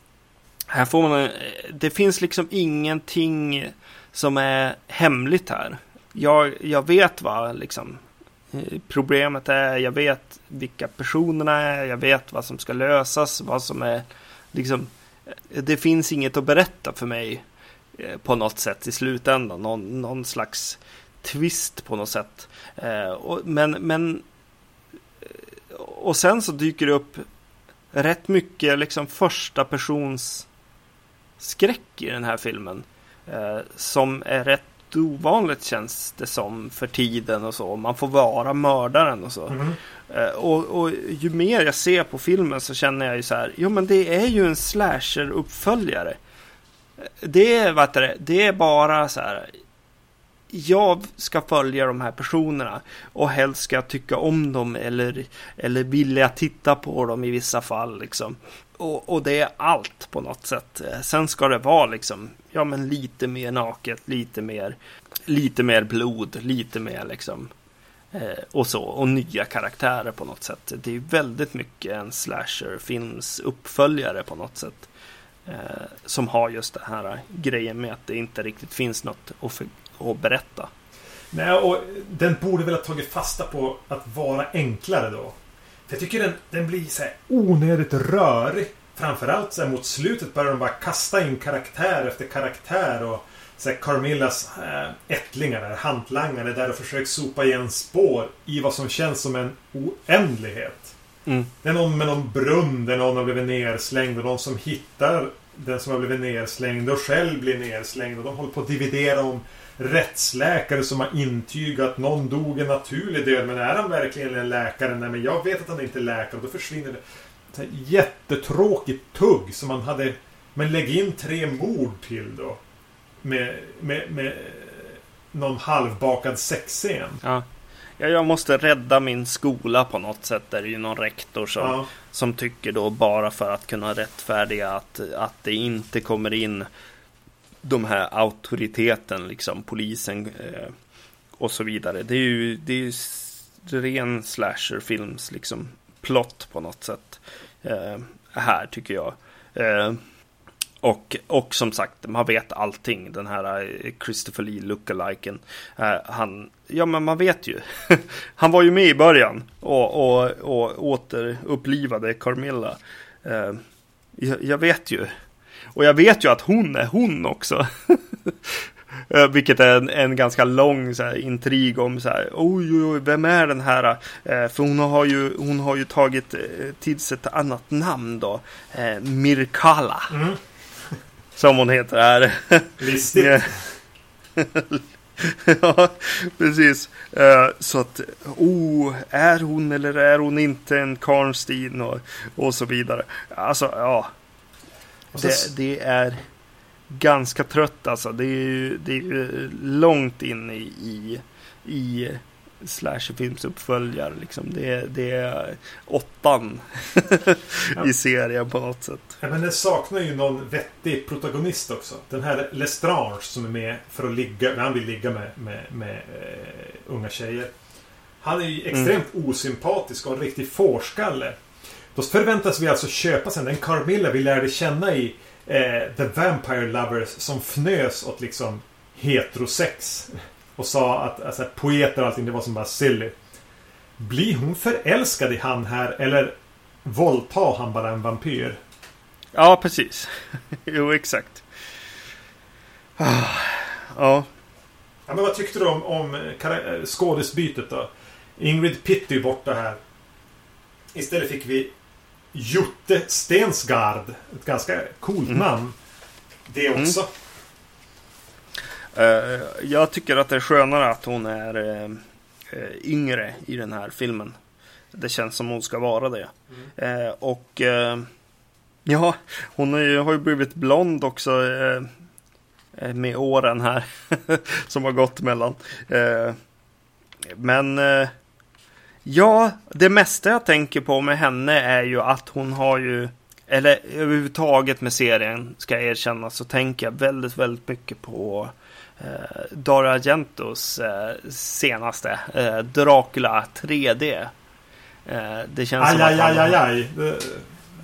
här får man, eh, det finns liksom ingenting som är hemligt här. Jag, jag vet vad liksom eh, problemet är, jag vet vilka personerna är, jag vet vad som ska lösas, vad som är liksom eh, det finns inget att berätta för mig på något sätt i slutändan. Någon, någon slags twist på något sätt. Eh, och, men, men eh, och sen så dyker det upp rätt mycket liksom första persons skräck i den här filmen. Eh, som är rätt ovanligt känns det som för tiden och så. Man får vara mördaren och så. Mm. Eh, och, och, ju mer jag ser på filmen så känner jag ju så här. Jo men det är ju en slasher-uppföljare. Det är, det, är bara så här. Jag ska följa de här personerna och helst ska jag tycka om dem eller, eller vilja titta på dem i vissa fall. Liksom. Och, och, det är allt på något sätt. Sen ska det vara liksom, ja men lite mer naket, lite mer, lite mer blod, lite mer liksom. Eh, och så, och nya karaktärer på något sätt. Det är väldigt mycket en slasherfilms uppföljare på något sätt. Eh, som har just det här grejen med att det inte riktigt finns något att, för, att berätta. Nej, och den borde väl ha tagit fasta på att vara enklare då. För jag tycker den, den blir så här onödigt rörig. Framförallt så här mot slutet börjar de bara kasta in karaktär efter karaktär. Och så här Carmillas äh, ättlingar, hantlangare, där och försöker sopa igen spår i vad som känns som en oändlighet. Mm. Det är någon med någon brunn där någon har blivit nerslängd och någon som hittar den som har blivit nerslängd och själv blir nerslängd. Och de håller på att dividera om rättsläkare som har intygat att någon dog en naturlig död. Men är han verkligen en läkare? Nej, men jag vet att han inte är läkare. Och då försvinner det. Jättetråkigt tugg som man hade... Men lägg in tre mord till då. Med, med, med någon halvbakad sexscen. Ja. Ja. Jag måste rädda min skola på något sätt. Det är ju någon rektor som, ja. som tycker då bara för att kunna rättfärdiga att, att det inte kommer in de här auktoriteten, liksom polisen eh, och så vidare. Det är ju det är ju ren slasherfilms liksom plott på något sätt. Eh, här tycker jag. Eh, och, och som sagt, man vet allting. Den här eh, Christopher Lee lookaliken. Eh, han, ja men man vet ju. han var ju med i början och, och, och återupplivade Carmilla. Eh, jag, jag vet ju och jag vet ju att hon är hon också. Eh, vilket är en, en, ganska lång så här, intrig om så här, oj, oj, oj, vem är den här? Eh, för hon har ju, hon har ju tagit eh, till sig ett annat namn då. Eh, Mirkala. Mm. Som hon heter här. Listigt. ja, precis. Uh, så att, oh, är hon eller är hon inte en Karnstein och, och så vidare. Alltså, ja. Det, det, är ganska trött alltså. Det är ju, det är långt in i, i, i slasherfilms uppföljare. Liksom. Det, det är åttan i serien på något sätt. Ja, men den saknar ju någon vettig protagonist också. Den här Lestrange som är med för att ligga, han vill ligga med, med, med uh, unga tjejer. Han är ju extremt mm. osympatisk och en riktig fårskalle. Då förväntas vi alltså köpa sen den Carmilla vi lärde känna i eh, The Vampire Lovers som fnös åt liksom heterosex. Och sa att alltså, poeter och allting det var som bara silly. Blir hon förälskad i han här eller våldtar han bara en vampyr? Ja, precis. jo, exakt. Ah, ja. ja. Men vad tyckte du om, om skådisbytet då? Ingrid Pitt är borta här. Istället fick vi Jutte Stensgard. Ett ganska coolt mm. namn. Det mm. också. Mm. Uh, jag tycker att det är skönare att hon är uh, yngre i den här filmen. Det känns som hon ska vara det. Mm. Och ja, hon ju, har ju blivit blond också med åren här som har gått mellan. men Ja, det mesta jag tänker på med henne är ju att hon har ju eller överhuvudtaget med serien ska jag erkänna så tänker jag väldigt, väldigt mycket på eh, Dario Argentos eh, senaste eh, Dracula 3D. Eh, det känns aj, som aj, att han... aj, aj, aj.